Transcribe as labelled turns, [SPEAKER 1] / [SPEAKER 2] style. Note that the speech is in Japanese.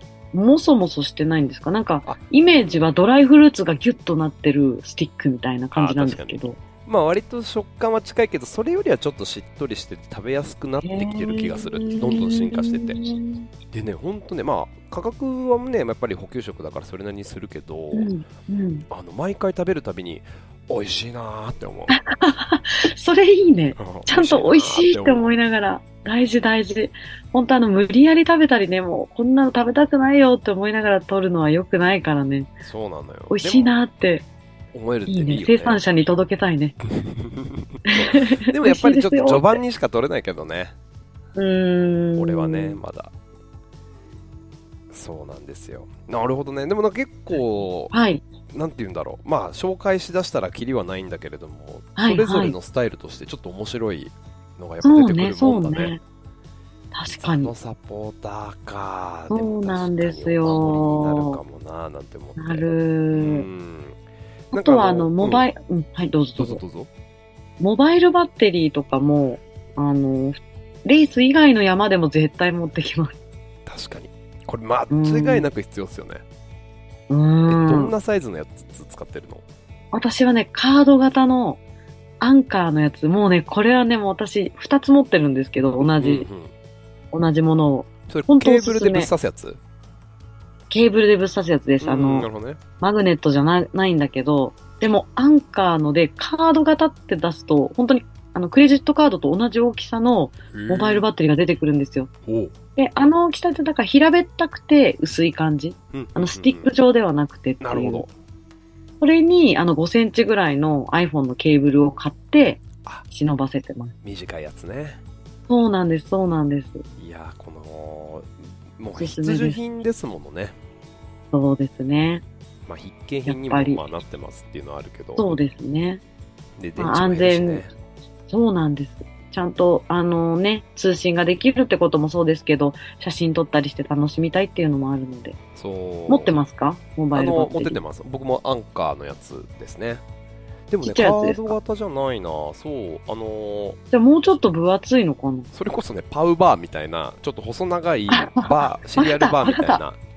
[SPEAKER 1] もそもそしてないんですかなん
[SPEAKER 2] あ
[SPEAKER 1] か、イメージはドライフルーツがギュッとなってるスティックみたいな感じなんですけど。
[SPEAKER 2] まあ割と食感は近いけど、それよりはちょっとしっとりしてて食べやすくなってきてる気がする。
[SPEAKER 1] へー
[SPEAKER 2] どんどん進化してて。でね、ほんとね、まあ、価格はね、やっぱり補給食だからそれなりにするけど、
[SPEAKER 1] うん、うん。
[SPEAKER 2] あの毎回食べるたびに、美味しいなーって思う。
[SPEAKER 1] それいいね。
[SPEAKER 2] う
[SPEAKER 1] ちゃんと美味しいって
[SPEAKER 2] う。
[SPEAKER 1] 思いながら、大事大事。本当あの、無理やり食べたりね、もう、こんなの食べたくないよって思いながら取るのは良くないからね。
[SPEAKER 2] そうなのよ。
[SPEAKER 1] 美味しいなっ
[SPEAKER 2] で
[SPEAKER 1] て、
[SPEAKER 2] も思えるってい
[SPEAKER 1] い
[SPEAKER 2] い
[SPEAKER 1] い
[SPEAKER 2] よね。
[SPEAKER 1] ね。生産者に届けたいね。
[SPEAKER 2] そう でもやっぱりちょっと序盤にしか取れないけどね、
[SPEAKER 1] うーん。
[SPEAKER 2] 俺はね、まだ。そうなんですよ。なるほどね。でもなんか結構、
[SPEAKER 1] はい。
[SPEAKER 2] なんて言うんだろう。まあ、紹介しだしたらキリはないんだけれども、
[SPEAKER 1] はい
[SPEAKER 2] それぞれのスタイルとしてちょっと面白いのがやっぱ出てくるもんだね。
[SPEAKER 1] 確か
[SPEAKER 2] の
[SPEAKER 1] に。
[SPEAKER 2] サポーターか。
[SPEAKER 1] そうなんですよ
[SPEAKER 2] も確かにお守りになるかもななんて思って。
[SPEAKER 1] な
[SPEAKER 2] う
[SPEAKER 1] る。
[SPEAKER 2] ん。
[SPEAKER 1] あとは、あの、
[SPEAKER 2] うん
[SPEAKER 1] モバイル、うん、はい、どうぞ
[SPEAKER 2] ど
[SPEAKER 1] ど
[SPEAKER 2] う
[SPEAKER 1] う
[SPEAKER 2] ぞ
[SPEAKER 1] ぞ。
[SPEAKER 2] どうぞ。
[SPEAKER 1] モバイルバッテリーとかも、あの、レース以外の山でも絶対持ってきま
[SPEAKER 2] 確
[SPEAKER 1] す。
[SPEAKER 2] かに。これ間違いなく必要ですよね。
[SPEAKER 1] う
[SPEAKER 2] えど
[SPEAKER 1] ー
[SPEAKER 2] ん
[SPEAKER 1] ん。
[SPEAKER 2] なサイズのやつ使ってるの
[SPEAKER 1] 私はね、カード型のアンカーのやつ、もうね、これはね、もう私、二つ持ってるんですけど、同じ、
[SPEAKER 2] うんうん
[SPEAKER 1] 同じものを。
[SPEAKER 2] それケ
[SPEAKER 1] ほんとお
[SPEAKER 2] ー
[SPEAKER 1] すす
[SPEAKER 2] ブ
[SPEAKER 1] め
[SPEAKER 2] ルでぶっ刺すやつ
[SPEAKER 1] ケーブルでぶっ刺すやつです。あ
[SPEAKER 2] うんな
[SPEAKER 1] の
[SPEAKER 2] る、ほどね。
[SPEAKER 1] マグネットじゃなないんだけど、でもアンカーのでカード型って出すと、本当にあのクレジットカードと同じ大きさのモバイルバッテリーが出てくるんですよ。
[SPEAKER 2] おう
[SPEAKER 1] で、あの大きさってだから平べったくて薄い感じ。
[SPEAKER 2] うん
[SPEAKER 1] あのスティック状ではなくてっていう
[SPEAKER 2] なるほど。
[SPEAKER 1] それにあの5センチぐらいの iPhone のケーブルを買って
[SPEAKER 2] あ
[SPEAKER 1] 忍ばせてます。
[SPEAKER 2] 短いやつね。
[SPEAKER 1] そうなんです、そうなんです。
[SPEAKER 2] いやー、この、もう
[SPEAKER 1] おす
[SPEAKER 2] 必
[SPEAKER 1] すめです
[SPEAKER 2] 需品ですものね。
[SPEAKER 1] そうですね。
[SPEAKER 2] まあ、必見品にも
[SPEAKER 1] やっぱり
[SPEAKER 2] まあなってますっていうのはあるけど。
[SPEAKER 1] そうですね。
[SPEAKER 2] で、電池
[SPEAKER 1] ま
[SPEAKER 2] も
[SPEAKER 1] あ
[SPEAKER 2] 減るしね
[SPEAKER 1] 安。そうなんです。ちゃんと、あのね、通信ができるってこともそうですけど、写真撮ったりして楽しみたいっていうのもあるので。
[SPEAKER 2] そう。
[SPEAKER 1] 持ってますかモバ
[SPEAKER 2] あ
[SPEAKER 1] イルバ
[SPEAKER 2] の
[SPEAKER 1] ッ
[SPEAKER 2] 持っ
[SPEAKER 1] テリ
[SPEAKER 2] てって
[SPEAKER 1] ー。
[SPEAKER 2] ます僕もアンカーのやつですねでもね
[SPEAKER 1] ちっちゃい
[SPEAKER 2] カ
[SPEAKER 1] やつ
[SPEAKER 2] ー
[SPEAKER 1] です
[SPEAKER 2] ド
[SPEAKER 1] か
[SPEAKER 2] 型じゃないなそうあのー
[SPEAKER 1] じゃあもうちょっと分厚いのかな
[SPEAKER 2] それこそねパウバーみたいなちょっと細長 いバーシリアルバーみたいな